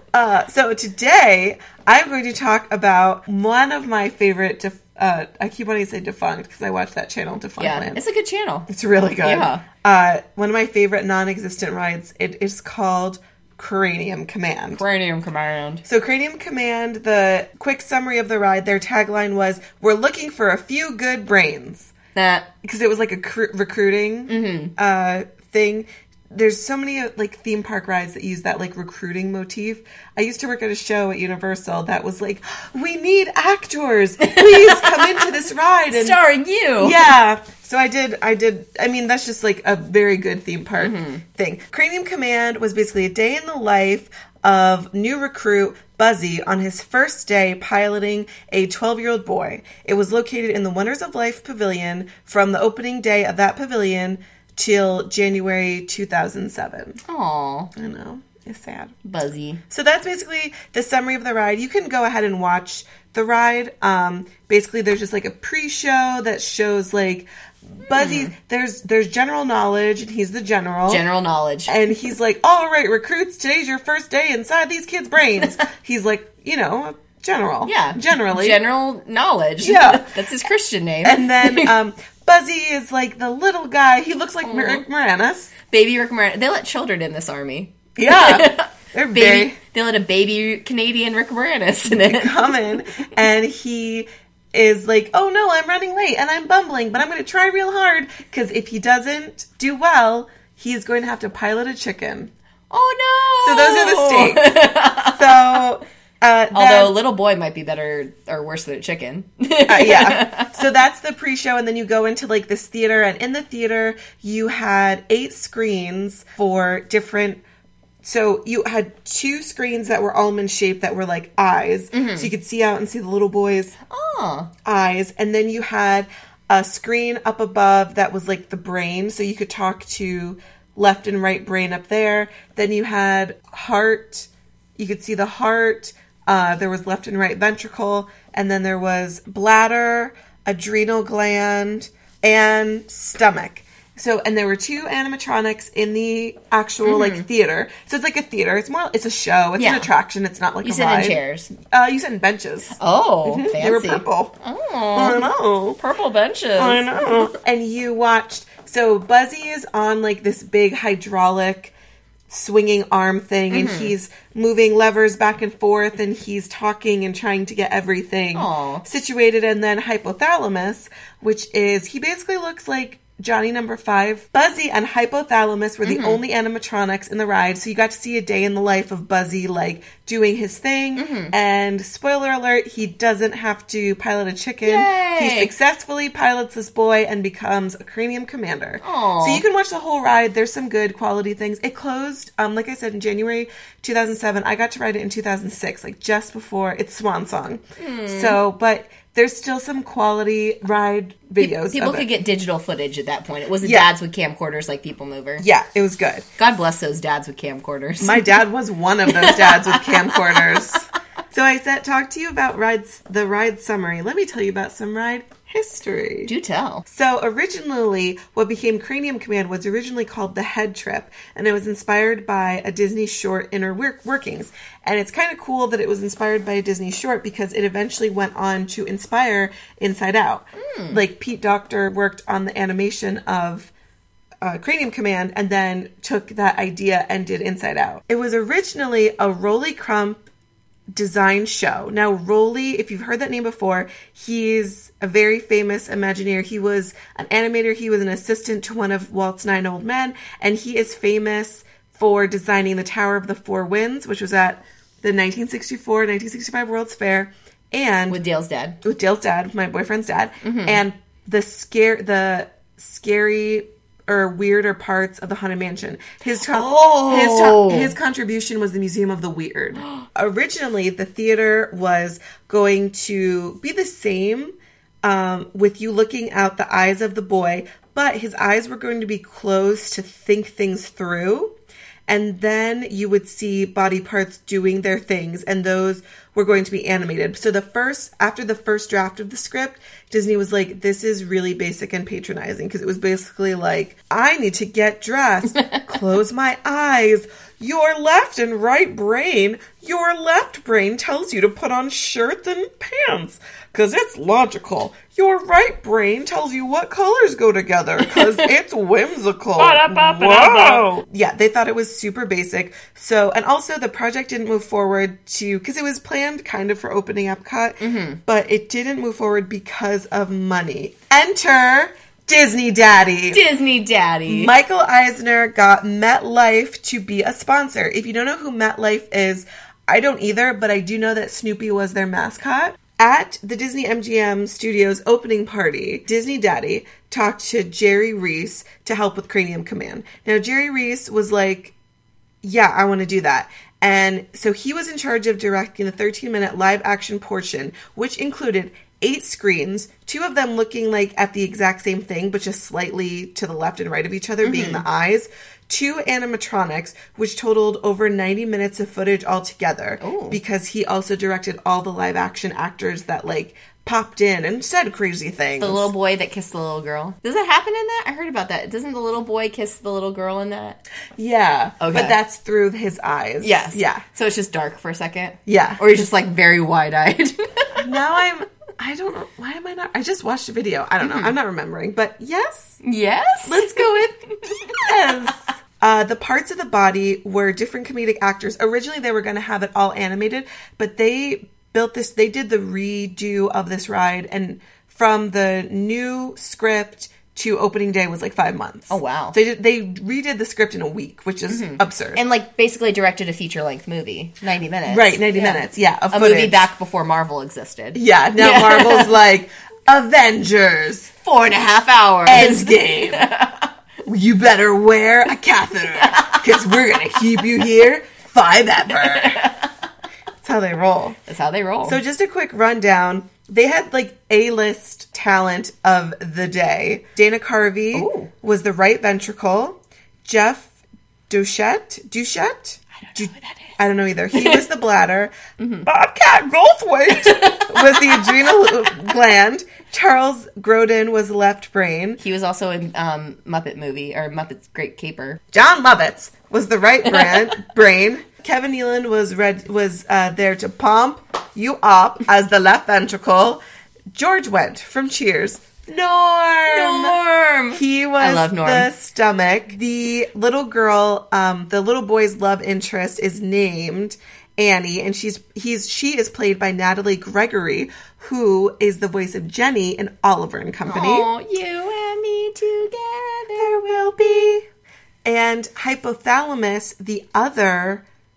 Uh, so today I'm going to talk about one of my favorite. Def- uh, I keep wanting to say defunct because I watch that channel, Defunct yeah, Land. it's a good channel. It's really good. Yeah. Uh, one of my favorite non-existent rides. It is called Cranium Command. Cranium come around. So Cranium Command, the quick summary of the ride, their tagline was, "We're looking for a few good brains." That because it was like a cr- recruiting uh, thing. There's so many uh, like theme park rides that use that like recruiting motif. I used to work at a show at Universal that was like, "We need actors. Please come into this ride." And starring you. yeah, so I did. I did. I mean, that's just like a very good theme park thing. Cranium Command was basically a day in the life of new recruit Buzzy on his first day piloting a 12 year old boy. It was located in the Wonders of Life Pavilion from the opening day of that pavilion till January 2007. Aw, I know. It's sad. buzzy. So that's basically the summary of the ride. You can go ahead and watch the ride. Um, basically, there's just like a pre-show that shows like Buzzy. Hmm. There's there's general knowledge, and he's the general. General knowledge. And he's like, all right, recruits, today's your first day inside these kids' brains. he's like, you know, a general. yeah, generally. general knowledge. Yeah. that's his Christian name. And then um, Buzzy is like the little guy. He looks like Rick Moranis. baby Rick Moranis. They let children in this army. Yeah, they're Baby, very they let a baby Canadian Rick Moranis in it. coming and he is like, "Oh no, I'm running late and I'm bumbling, but I'm going to try real hard because if he doesn't do well, he's going to have to pilot a chicken." Oh So no! those are the stakes. so uh, Although a that- little boy might be better or worse than a chicken. uh, yeah. So that's the pre-show, and then you go into like this theater, and in the theater you had eight screens for different. So you had two screens that were almond shaped that were like eyes, Mm-hmm. so you could see out and see the little boys. oh, eyes and then you had a screen up above that was like the brain so you could talk to left and right brain up there then you had heart you could see the heart uh, there was left and right ventricle and then there was bladder adrenal gland and stomach so and there were two animatronics in the actual like theater so it's like a theater it's more it's a show it's Mm-hmm. Yeah. an attraction it's not like you a sit ride. in chairs. uh, you sit in benches Oh, fancy. they were purple Oh, i know purple benches. I know. And you watched. So Buzzy is on like this big hydraulic swinging arm thing, and he's moving levers back and forth, and he's talking and trying to get everything Aw. situated. And then hypothalamus, which is he basically looks like. Johnny number five, Buzzy and Hypothalamus were the only animatronics in the ride, so you got to see a day in the life of Buzzy, like doing his thing. And spoiler alert, he doesn't have to pilot a chicken. He Yay. successfully pilots this boy and becomes a cranium commander. Aw. So you can watch the whole ride. There's some good quality things. It closed, um, like I said, in January 2007. I got to ride it in 2006, like just before it's Swan Song. Hmm. So, but there's still some quality ride videos. People of could it. get digital footage at that point. It wasn't Yeah. dads with camcorders like People Mover. yeah, it was good. God bless those dads with camcorders. My dad was one of those dads with camcorders. So I said, talk to you about rides, the ride summary. Let me tell you about some ride history. Do tell. So originally, what became Cranium Command was originally called the Head Trip, and it was inspired by a Disney short Inner Work- Workings. And it's kind of cool that it was inspired by a Disney short because it eventually went on to inspire Inside Out. Like Pete Doctor worked on the animation of uh, Cranium Command and then took that idea and did Inside Out. It was originally a Rolly Crump design show. Now, Rolly, if you've heard that name before, he's a very famous Imagineer. He was an animator, he was an assistant to one of Walt's Nine Old Men, and he is famous for designing the Tower of the Four Winds, which was at the 1964 1965 World's Fair. And With Dale's dad. with Dale's dad, my boyfriend's dad, and the scare the scary or weirder parts of the haunted mansion. His co- his, Oh. to- his contribution was the Museum of the Weird. Originally, the theater was going to be the same um, with you looking out the eyes of the boy, but his eyes were going to be closed to think things through. And then you would see body parts doing their things, and those were going to be animated. So, the first, after the first draft of the script, Disney was like, This is really basic and patronizing because it was basically like, I need to get dressed, close my eyes. Your left and right brain, your left brain tells you to put on shirts and pants because it's logical. Your right brain tells you what colors go together because it's whimsical. Whoa. Yeah, they thought it was super basic. So, and also the project didn't move forward to because it was planned kind of for opening Epcot, but it didn't move forward because of money. Enter Disney Daddy. Disney Daddy. Michael Eisner got MetLife to be a sponsor. If you don't know who MetLife is, I don't either, but I do know that Snoopy was their mascot. At the Disney MGM Studios opening party, Disney Daddy talked to Jerry Reese to help with Cranium Command. Now, Jerry Reese was like yeah, I want to do that. And so he was in charge of directing the 13 minute live action portion, which included eight screens, two of them looking like at the exact same thing, but just slightly to the left and right of each other, being Mm-hmm. the eyes, two animatronics, which totaled over 90 minutes of footage altogether. Oh. Because he also directed all the live action actors that like popped in and said crazy things. the little boy that kissed the little girl. Does that happen in that? I heard about that. Doesn't the little boy kiss the little girl in that? yeah. Okay. But that's through his eyes. Yes. Yeah. So it's just dark for a second. Yeah. Or you're just like very wide eyed. now I'm I don't know why am I not I just watched a video. I don't know. I'm not remembering. But yes, yes. let's go with yes. Uh, the parts of the body were different comedic actors. Originally, they were going to have it all animated, but they built this. They did the redo of this ride, and from the new script to opening day was like five months. Oh wow. They did, they redid the script in a week, which is absurd. and like basically directed a feature length movie, ninety minutes. right, ninety minutes. Yeah, of A footage. movie back before Marvel existed. Yeah, now Marvel's like Avengers. Four and a half hours. game. you better wear a catheter because we're going to keep you here five ever. That's how they roll. That's how they roll. So, just a quick rundown. They had like A list talent of the day. Dana Carvey was the right ventricle. Jeff Duchette. Duchette? I don't know who that is. Mm-hmm. I don't know either. He was the bladder. Bobcat Goldthwait was the adrenal gland. Charles Grodin was left brain. he was also in um, Muppet movie or Muppet's Great Caper. John Lovitz was the right brand, brain. Kevin Nealon was red was uh, there to pump you up as the left ventricle. George Wendt from Cheers. Norm. Norm. He was love Norm. the stomach. The little girl, um, the little boy's love interest is named Annie, and she's he's she is played by Natalie Gregory, who is the voice of Jenny in Oliver and Company. Oh, you and me together. There will be. And Hypothalamus, the other